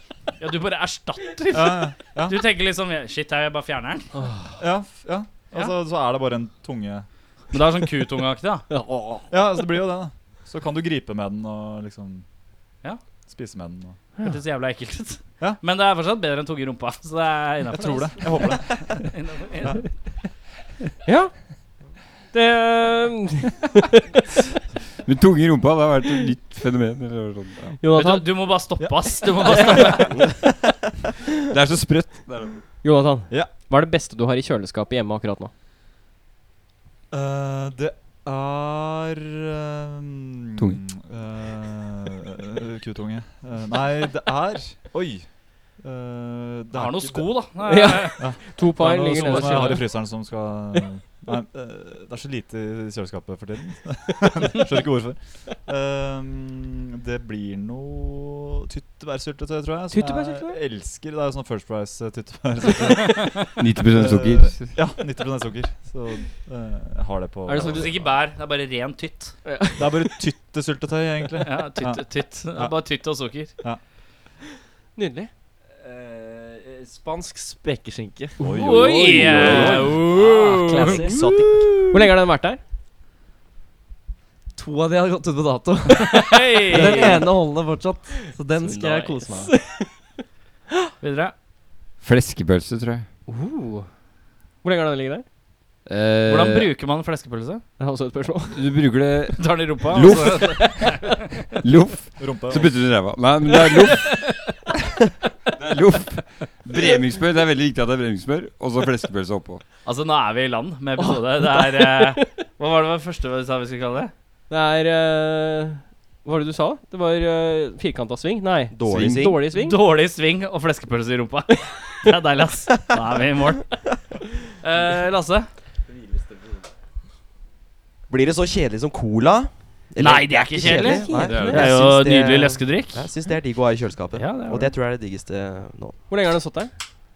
Ja, du bare erstatter. Ja, ja, Du tenker liksom Shit, her, jeg bare fjerner den. ja, f- ja. Altså, så er det bare en tunge Men det er sånn kutungeaktig, da. Ja, altså, det blir jo det, da. Så kan du gripe med den og liksom Ja. spise med den. Og. Hørtes jævla ekkelt ut. Ja. Men det er fortsatt bedre enn tunge i rumpa. Så det er innafor. Jeg tror det. Jeg håper det. Ja. Det Men tunge i rumpa, det har vært et nytt fenomen. Eller sånn. ja. Jonathan, Du, du må bare stoppe, ass. Du må bare stoppe. Det er så sprøtt. Jonathan. Ja. Hva er det beste du har i kjøleskapet hjemme akkurat nå? Eh, det er um, Tunge. eh, kutunge. Eh, nei, det er Oi. Eh, det Du har noen ikke- sko, da. Nei, Ja. To Det par er noe ligger som nede. jeg har i fryseren som skal Nei, eh, det er så lite i kjøleskapet for tiden. Skjønner ikke hvorfor. Um, det blir noe tyttebærsyltetøy, tror jeg. Som Tyttebærsyltetøy? jeg elsker. Det er jo sånn First Price-tyttebærsyltetøy. 90 Eh, ja, 90 sukker. Så eh, jeg har det på Er det Det sånn er ikke bær. Det er bare ren tytt. Det er bare tyttesyltetøy, egentlig. Ja, tytt, Ja. tytt. Det Ja. er bare tytt og sukker. Nydelig. Eh, spansk spekeskinke. Oi, Ah, Oi! eh, oh. Hvor lenge har den vært der? To av de har gått ut på dato. Men Den Hei! ene holder fortsatt. Så den skal jeg kose meg med. Videre. Fleskepølse, tror jeg. Hvor lenge har den ligget der? Eh, Hvordan bruker man fleskepølse? Det er også et spørsmål. Du bruker det Tar den i rumpa? altså. og Loff. så- Loff. Rumpe. Så bytter du ræva. Nei, men det er loff. Det er loff. Bremingspør. Det er veldig viktig at det er bremingspør. Og så fleskepølse oppå. Altså, nå er vi i land med episode. Det er eh, Hva var det første vi sa vi skulle kalle det? Det er eh, Hva var det du sa? Det var uh, firkanta sving? Nei. Dårlig sving. Dårlig sving. Dårlig sving og fleskepølse i rumpa. Det er deilig, ass. Da er vi i mål. Eh, Lasse? Blir det så kjedelig som cola? Nei, det er ikke kjedelig. Nei. Det er det. Det er Jeg jo syns det- nydelig leskedrikk. Jeg syns det er digg å ha i kjøleskapet. Ja, det er og det tror jeg er det diggeste nå. Hvor lenge har den stått der?